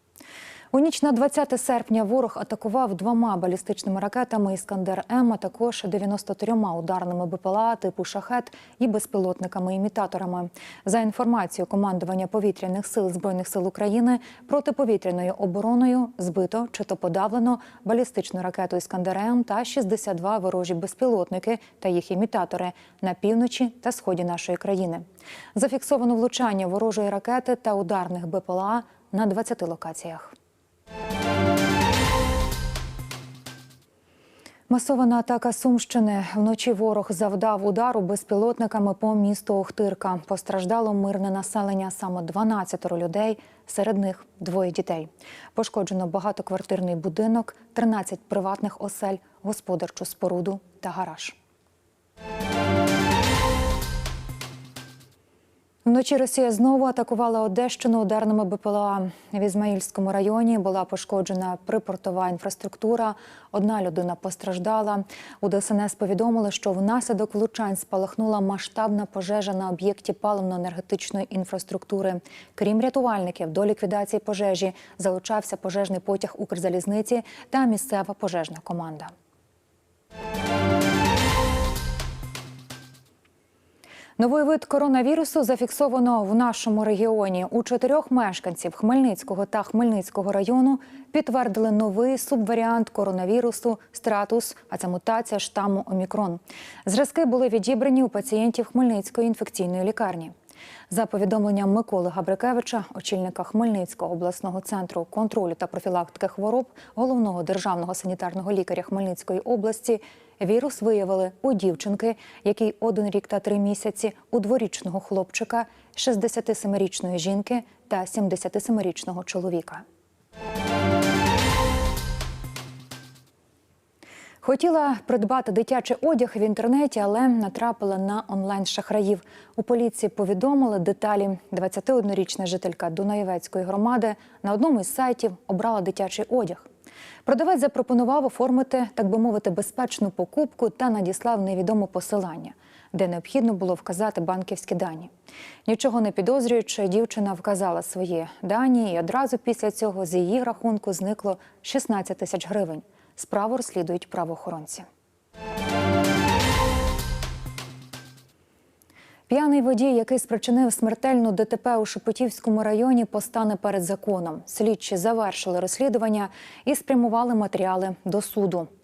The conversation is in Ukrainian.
У ніч на 20 серпня ворог атакував двома балістичними ракетами Іскандер М, а також 93 ударними БПЛА типу шахет і безпілотниками-імітаторами. За інформацією командування повітряних сил збройних сил України протиповітряною обороною збито чи то подавлено балістичну ракету Іскандер М та 62 ворожі безпілотники та їх імітатори на півночі та сході нашої країни. Зафіксовано влучання ворожої ракети та ударних БПЛА на 20 локаціях. Масована атака Сумщини. Вночі ворог завдав удару безпілотниками по місту Охтирка. Постраждало мирне населення саме 12 людей, серед них двоє дітей. Пошкоджено багатоквартирний будинок, 13 приватних осель, господарчу споруду та гараж. Вночі Росія знову атакувала Одещину ударними БПЛА. В Ізмаїльському районі була пошкоджена припортова інфраструктура. Одна людина постраждала. У ДСНС повідомили, що внаслідок влучань спалахнула масштабна пожежа на об'єкті паливно-енергетичної інфраструктури. Крім рятувальників, до ліквідації пожежі залучався пожежний потяг Укрзалізниці та місцева пожежна команда. Новий вид коронавірусу зафіксовано в нашому регіоні. У чотирьох мешканців Хмельницького та Хмельницького району підтвердили новий субваріант коронавірусу стратус, а це мутація штаму Омікрон. Зразки були відібрані у пацієнтів Хмельницької інфекційної лікарні. За повідомленням Миколи Габрикевича, очільника Хмельницького обласного центру контролю та профілактики хвороб, головного державного санітарного лікаря Хмельницької області, вірус виявили у дівчинки, який один рік та три місяці, у дворічного хлопчика, 67-річної жінки та 77-річного чоловіка. Хотіла придбати дитячий одяг в інтернеті, але натрапила на онлайн-шахраїв. У поліції повідомили деталі. 21-річна жителька Дунаєвецької громади на одному із сайтів обрала дитячий одяг. Продавець запропонував оформити, так би мовити, безпечну покупку та надіслав невідоме посилання, де необхідно було вказати банківські дані. Нічого не підозрюючи, дівчина вказала свої дані, і одразу після цього з її рахунку зникло 16 тисяч гривень. Справу розслідують правоохоронці. П'яний водій, який спричинив смертельну ДТП у Шепетівському районі, постане перед законом. Слідчі завершили розслідування і спрямували матеріали до суду.